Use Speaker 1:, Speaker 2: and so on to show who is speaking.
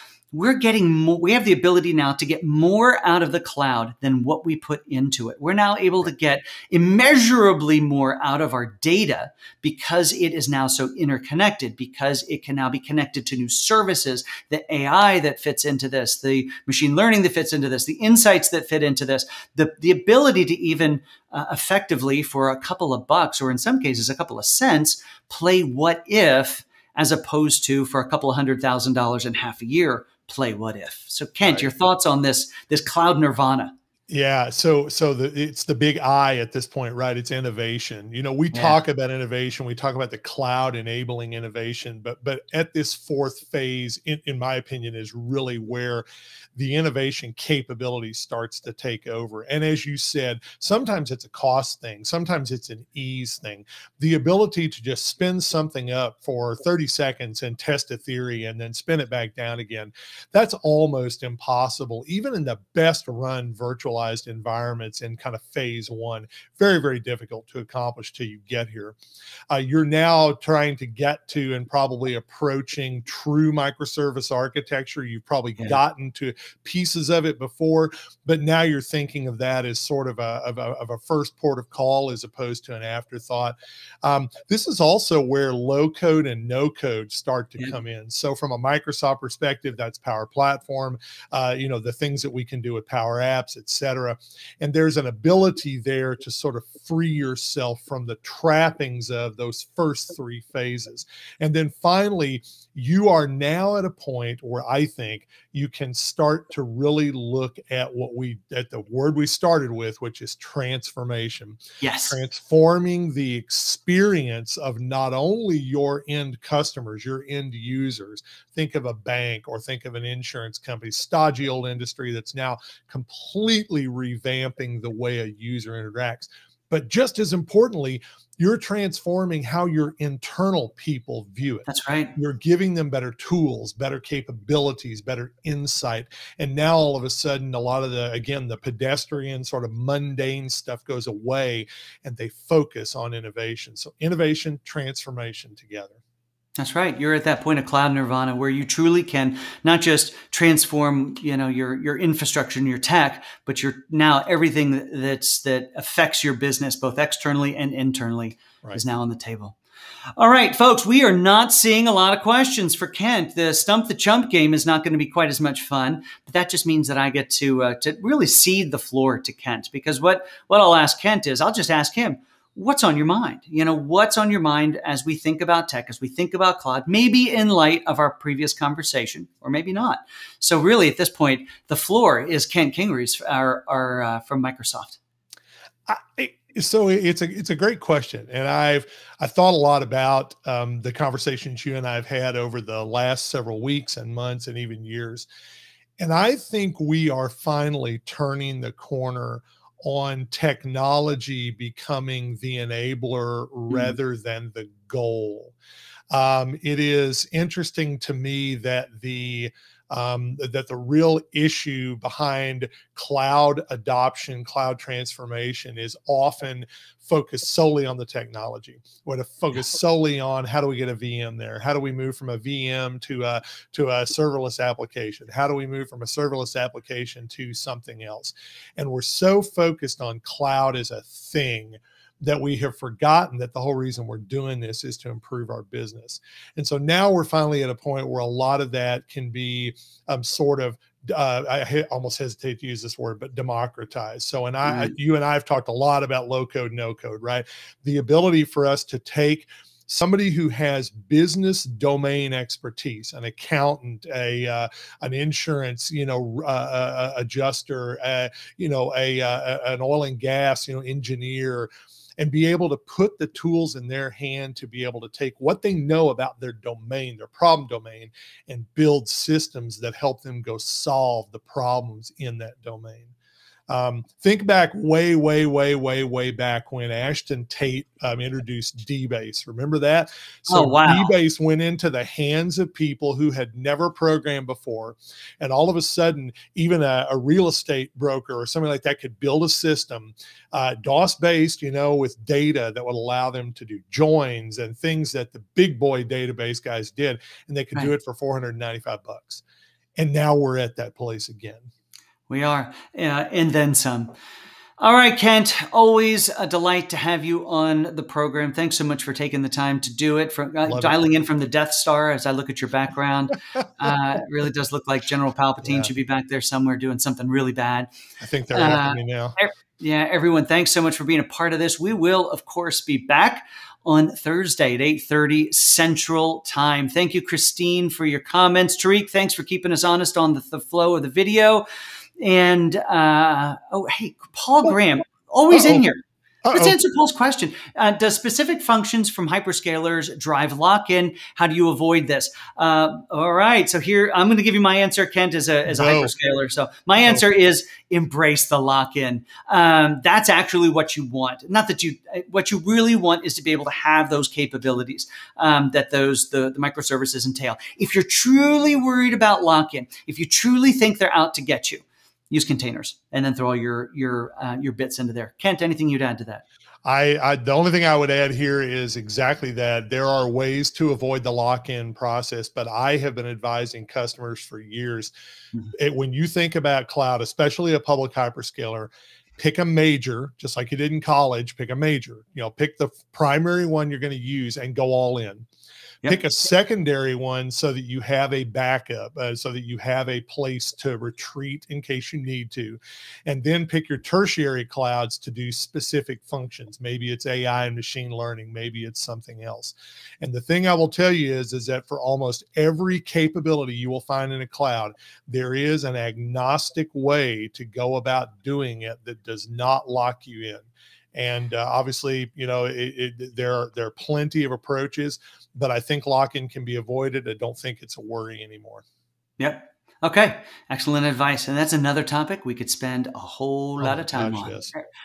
Speaker 1: we're getting more, we have the ability now to get more out of the cloud than what we put into it. We're now able to get immeasurably more out of our data because it is now so interconnected, because it can now be connected to new services, the AI that fits into this, the machine learning that fits into this, the insights that fit into this, the, the ability to even uh, effectively for a couple of bucks, or in some cases, a couple of cents, play what if as opposed to for a couple of hundred thousand dollars in half a year play what if. So Kent, right. your thoughts on this this cloud nirvana?
Speaker 2: Yeah, so so the it's the big I at this point, right? It's innovation. You know, we yeah. talk about innovation, we talk about the cloud enabling innovation, but but at this fourth phase, in, in my opinion, is really where the innovation capability starts to take over. And as you said, sometimes it's a cost thing, sometimes it's an ease thing. The ability to just spin something up for 30 seconds and test a theory and then spin it back down again, that's almost impossible, even in the best run virtualized environments in kind of phase one. Very, very difficult to accomplish till you get here. Uh, you're now trying to get to and probably approaching true microservice architecture. You've probably yeah. gotten to pieces of it before, but now you're thinking of that as sort of a, of a, of a first port of call as opposed to an afterthought. Um, this is also where low code and no code start to yeah. come in. So from a Microsoft perspective, that's Power Platform, uh, you know, the things that we can do with Power Apps, etc cetera. And there's an ability there to sort of free yourself from the trappings of those first three phases. And then finally, you are now at a point where I think you can start to really look at what we at the word we started with, which is transformation.
Speaker 1: Yes.
Speaker 2: Transforming the experience of not only your end customers, your end users. Think of a bank or think of an insurance company, stodgy old industry that's now completely revamping the way a user interacts. But just as importantly, you're transforming how your internal people view it.
Speaker 1: That's right.
Speaker 2: You're giving them better tools, better capabilities, better insight. And now all of a sudden, a lot of the, again, the pedestrian sort of mundane stuff goes away and they focus on innovation. So innovation, transformation together.
Speaker 1: That's right. You're at that point of cloud nirvana where you truly can not just transform, you know, your your infrastructure and your tech, but you're now everything that's that affects your business both externally and internally right. is now on the table. All right, folks, we are not seeing a lot of questions for Kent. The stump the chump game is not going to be quite as much fun, but that just means that I get to uh, to really cede the floor to Kent because what what I'll ask Kent is I'll just ask him what's on your mind? You know, what's on your mind as we think about tech, as we think about cloud, maybe in light of our previous conversation, or maybe not. So, really, at this point, the floor is Kent Kingery's our, our uh, from Microsoft.
Speaker 2: I, so it's a it's a great question, and I've I thought a lot about um, the conversations you and I've had over the last several weeks and months and even years, and I think we are finally turning the corner on technology becoming the enabler mm. rather than the goal. Um, it is interesting to me that the um, that the real issue behind cloud adoption, cloud transformation is often focused solely on the technology. Or to focus solely on how do we get a VM there? How do we move from a VM to a to a serverless application? How do we move from a serverless application to something else? And we're so focused on cloud as a thing that we have forgotten that the whole reason we're doing this is to improve our business. And so now we're finally at a point where a lot of that can be um, sort of uh, I almost hesitate to use this word, but democratize. So, and I, mm-hmm. you and I have talked a lot about low code, no code, right? The ability for us to take somebody who has business domain expertise, an accountant, a uh, an insurance, you know, uh, uh, adjuster, uh, you know, a uh, an oil and gas, you know, engineer, and be able to put the tools in their hand to be able to take what they know about their domain, their problem domain, and build systems that help them go solve the problems in that domain. Um, think back way, way, way, way, way back when Ashton Tate um, introduced DBase. Remember that? So
Speaker 1: oh, wow.
Speaker 2: DBase went into the hands of people who had never programmed before. And all of a sudden, even a, a real estate broker or something like that could build a system, uh, DOS based, you know, with data that would allow them to do joins and things that the big boy database guys did. And they could right. do it for 495 bucks. And now we're at that place again.
Speaker 1: We are, uh, and then some. All right, Kent, always a delight to have you on the program. Thanks so much for taking the time to do it, for uh, dialing it. in from the Death Star as I look at your background. uh, it really does look like General Palpatine yeah. should be back there somewhere doing something really bad.
Speaker 2: I think they're after me now.
Speaker 1: Yeah, everyone, thanks so much for being a part of this. We will, of course, be back on Thursday at 8:30 Central Time. Thank you, Christine, for your comments. Tariq, thanks for keeping us honest on the, the flow of the video. And uh, oh, hey, Paul Graham, always Uh-oh. in here. Uh-oh. Let's answer Paul's question. Uh, does specific functions from hyperscalers drive lock-in? How do you avoid this? Uh, all right. So here, I'm going to give you my answer, Kent, as a, as a no. hyperscaler. So my answer no. is embrace the lock-in. Um, that's actually what you want. Not that you, what you really want is to be able to have those capabilities um, that those, the, the microservices entail. If you're truly worried about lock-in, if you truly think they're out to get you, use containers and then throw all your your uh, your bits into there. Kent, anything you'd add to that?
Speaker 2: I, I, the only thing I would add here is exactly that there are ways to avoid the lock-in process, but I have been advising customers for years. Mm-hmm. It, when you think about cloud, especially a public hyperscaler, pick a major, just like you did in college. Pick a major. You know, pick the primary one you're going to use and go all in Yep. Pick a secondary one so that you have a backup, uh, so that you have a place to retreat in case you need to. And then pick your tertiary clouds to do specific functions. Maybe it's AI and machine learning, maybe it's something else. And the thing I will tell you is, is that for almost every capability you will find in a cloud, there is an agnostic way to go about doing it that does not lock you in and uh, obviously you know it, it, there are there are plenty of approaches but i think lock-in can be avoided. I don't think it's a worry anymore.
Speaker 1: Yep. Okay. Excellent advice. And that's another topic we could spend a whole oh lot of time gosh, on. yes.